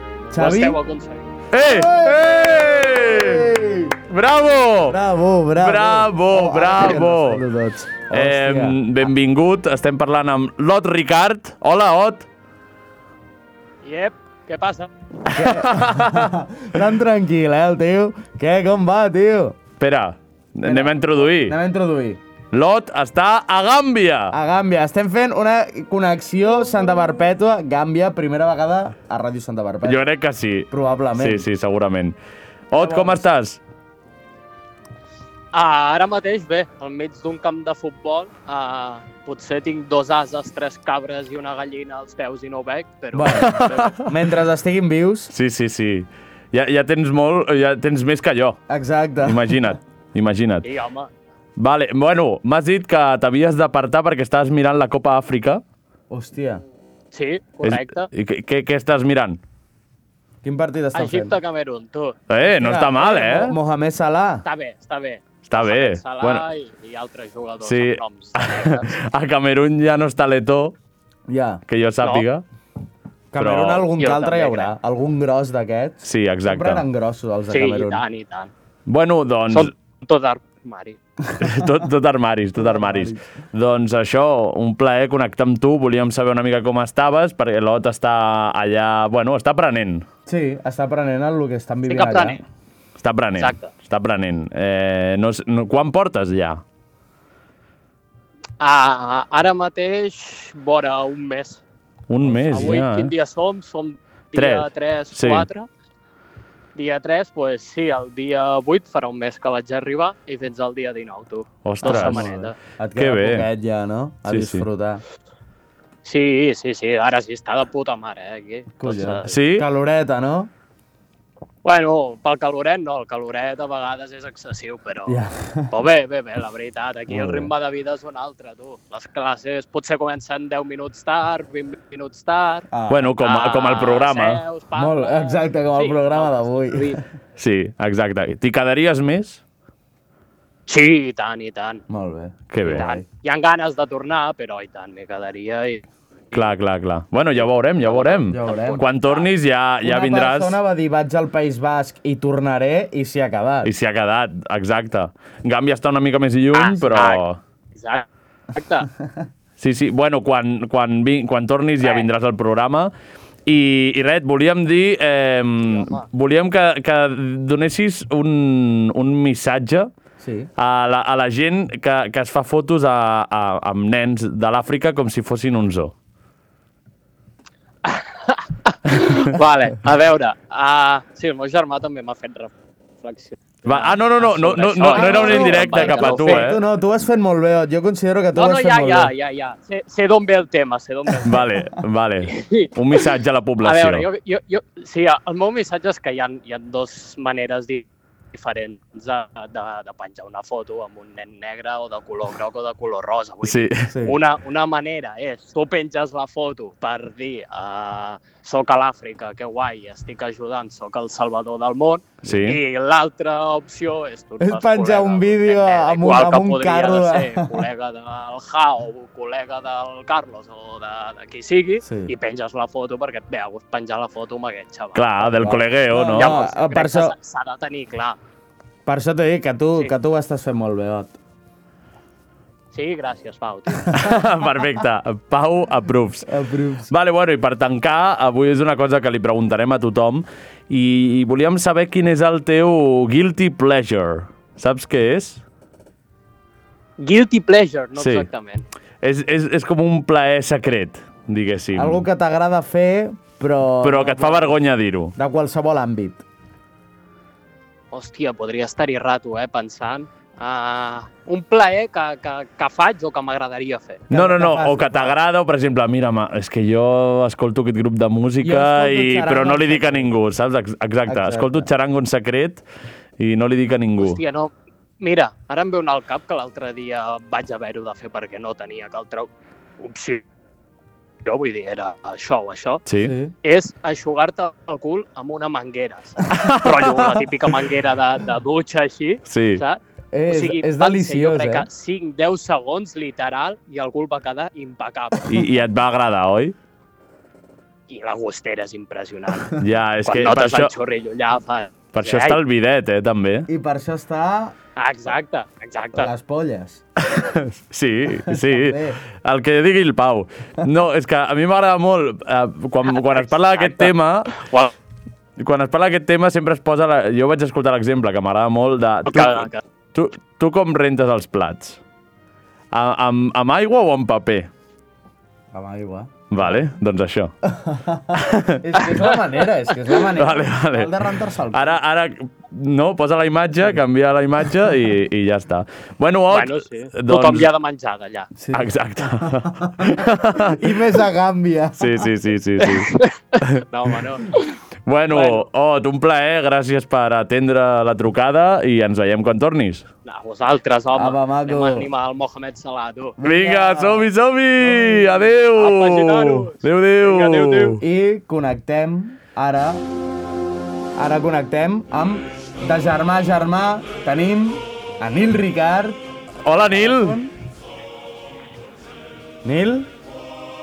Xavi? Eh! Eh! Ei! Bravo! Bravo, bravo. Bravo, ara que bravo. ens saludo tots. Eh, Hòstia. benvingut, estem parlant amb l'Ot Ricard. Hola, Ot. Yep, què passa? Tan tranquil, eh, el tio. Què, com va, tio? Espera, anem a introduir. Anem a Ah, introduir. L'Ot està a Gàmbia. A Gàmbia, estem fent una connexió Santa Perpètua, Gàmbia, primera vegada a Ràdio Santa Jo Perpètua. crec que sí. Probablement. Sí, sí, segurament. Ot, com estàs? Ah, ara mateix, bé, al mig d'un camp de futbol, ah, potser tinc dos ases, tres cabres i una gallina als peus i no ho veig, però... Bueno, mentre estiguin vius, Sí, sí, sí. Ja, ja tens molt, ja tens més que jo. exacte. Imagina't, imagina't. Sí, home, Vale, bueno, m'has dit que t'havies d'apartar perquè estàs mirant la Copa Àfrica. Hòstia, sí, correcte. És, i què, què, què estàs mirant? quin partit està fent? Egipte-Camerun, tu. Eh, no està mal, eh? Mo- Mohamed Salah. Està bé, està bé. Està bé. Salah Bueno, i, i altres jugadors sí, amb noms. a Camerún ja no està l'Eto, Ja. que jo sàpiga. Camerun, Però- algun Jo altre també hi haurà. crec. Algun gros d'aquests. Sí, Sempre eren exacte. grossos, els de Sí, i Camerun. tant, i tant. Bueno, doncs, Són tot armari. tot, tot armaris, tot armaris. Doncs això, un plaer connectar amb tu. Volíem saber una mica com estaves, perquè l'Ot està allà... Bueno, està aprenent. Sí, està aprenent el que estan Sí vivint que aprenent. allà. Està aprenent. Exacte. Està aprenent. Eh, no, s- no, quan portes ja? Ah, ara mateix, vora un mes. Un mes Avui, ja. quin eh? dia som? Som dia Tres. 3, Sí. 4. Dia 3, pues, sí, el dia 8 farà un mes que vaig arribar i fins al dia 19, tu. Ostres. Dos setmanetes. Et Que queda bé. poquet ja, no? A Sí, sí. disfrutar. Sí, sí, sí, ara sí està de puta mare, eh, aquí. Collons. Doncs, eh, Sí? Caloreta, no? Bueno, pel caloret no, el caloret a vegades és excessiu, però... Ja. Però bé, bé, bé, la veritat, aquí Molt el bé. ritme de vida és un altre, tu. Les classes potser comencen 10 minuts tard, 20 minuts tard... Ah, Bueno, com, a- com el ah, programa. Seus, Molt, parles. exacte, com el programa d'avui. sí. Sí, exacte. T'hi quedaries més? Sí, i tant, i tant. Molt bé. Que I bé. tant. Hi ha ganes de tornar, però i tant, m'hi quedaria. I... Clar, clar, clar. Bueno, ja ho veurem, ja ho veurem. Ja ho veurem. Quan tornis ja, ja Una vindràs persona va dir, vaig al País Basc i tornaré, i s'hi ha quedat. i s'hi ha quedat, exacte. Gàmbia està una mica més lluny, Ah, però... Exacte. Sí, sí, bueno, quan, quan, vi, quan tornis ja Eh. vindràs al programa. I, i res, et volíem dir... Eh, volíem que, que donessis un, un missatge Sí. a la, a la gent que, que es fa fotos a, a, amb nens de l'Àfrica com si fossin un zoo. Vale, a veure, uh, sí, el meu germà també m'ha fet reflexió. Va, ah, no, no, no, no, no, no, no era un indirecte cap a tu, Tu eh? no, tu ho has fet molt bé, Ot. Jo considero que tu No, ho no, has fet ja, molt ja, bé. ja, ja. Sé, sé d'on ve el tema, sé d'on ve el tema. Vale, vale. Un missatge a la A població. veure, jo, jo, jo, sí, el meu missatge és que hi ha, hi ha dues maneres di diferents de, de, de penjar una foto amb un nen negre o de color groc o de color rosa. Vull Sí. Sí. Una, una manera és, tu penges la foto per dir uh, soc a l'Àfrica, que guai, estic ajudant, soc el salvador del món, Sí. i l'altra opció és... Tu et És fas penjar col·lega un d'un vídeo nen negre, amb un- igual que amb un podria carro eh. de de- Ser col·lega del Jao, col·lega del Carlos o de, de qui sigui, Sí. sí. i penges la foto perquè et veu, penjar la foto amb aquest xaval. Clar, del colegueo, no? Ja, Llavors, Ah, crec per que això- s'ha- s'ha de tenir clar. Per això t'he dit que tu, Sí. que tu ho estàs fent molt bé, Ot. Sí, gràcies, Pau. Tio. Perfecte. Pau approves. Aprops. Vale, bueno, i per tancar, avui és una cosa que li preguntarem a tothom i, i volíem saber quin és el teu guilty pleasure. Saps què és? Guilty pleasure, no Sí. sí. exactament. És, és, és com un plaer secret, diguéssim. Algo que t'agrada fer, però... Però que et fa vergonya dir-ho. De qualsevol àmbit. Hòstia, podria estar-hi rato, eh, pensant. Uh, un plaer que, que, que faig o que m'agradaria fer. No, no, no, que fas, o que que t'agrada, o per exemple, mira, ma, és que jo escolto aquest grup de música, Jo escolto i, xarango però no li en dic a ningú, saps? Ex- Exacte, Exacte. Exacte. escolto xarango en secret i no li dic a ningú. Hòstia, no. Mira, ara em ve un al cap que l'altre dia vaig haver-ho de fer perquè no tenia que altra opció. Jo vull dir, era això o això. Sí? sí? És aixugar-te el cul amb una manguera, saps? Però la típica manguera de, de dutxa així, Sí. saps? Eh, És, és van ser, jo deliciós, crec eh? que 5-10 segons, literal, i el cul va quedar impecable. I, I et va agradar, oi? I la gostera és impressionant. Ja, és Quan que per notes això, el xorrillo allà, fa... per això està el bidet, eh, també. I per això està Ah, Exacte, exacte. les polles. Sí, sí. També. El que digui el Pau. No, és que a mi m'agrada molt, eh, quan, quan es parla d'aquest Exacte. tema, Well, quan es parla d'aquest tema sempre es posa... La... Jo vaig escoltar l'exemple, que m'agrada molt, de... que, que, Tu, tu com rentes els plats? A, amb, amb aigua o amb paper? Amb aigua. Vale, doncs això. És que és la manera, és que és la manera. Vale, vale. El de rentar-se el Ara, ara, no, posa la imatge, canvia la imatge i, i ja està. Bueno, Ot, bueno, sí. Doncs... Tothom hi ha de menjar d'allà. Sí. Exacte. I més a Gàmbia. Sí, sí, sí, sí, sí. No, home, no. Bueno, Bueno. Ot, un plaer, gràcies per atendre la trucada i ens veiem quan tornis. no Ah, vosaltres, home. Apa, maco. Anem a animar el Mohamed Salah, tu. Vinga, som-hi, som-hi! Adéu! Apa, girar-ho. Adéu, adéu! Vinga, adéu, adéu. I connectem ara... Ara connectem amb... De germà a germà tenim a Nil Ricard. Hola, Nil! Nil?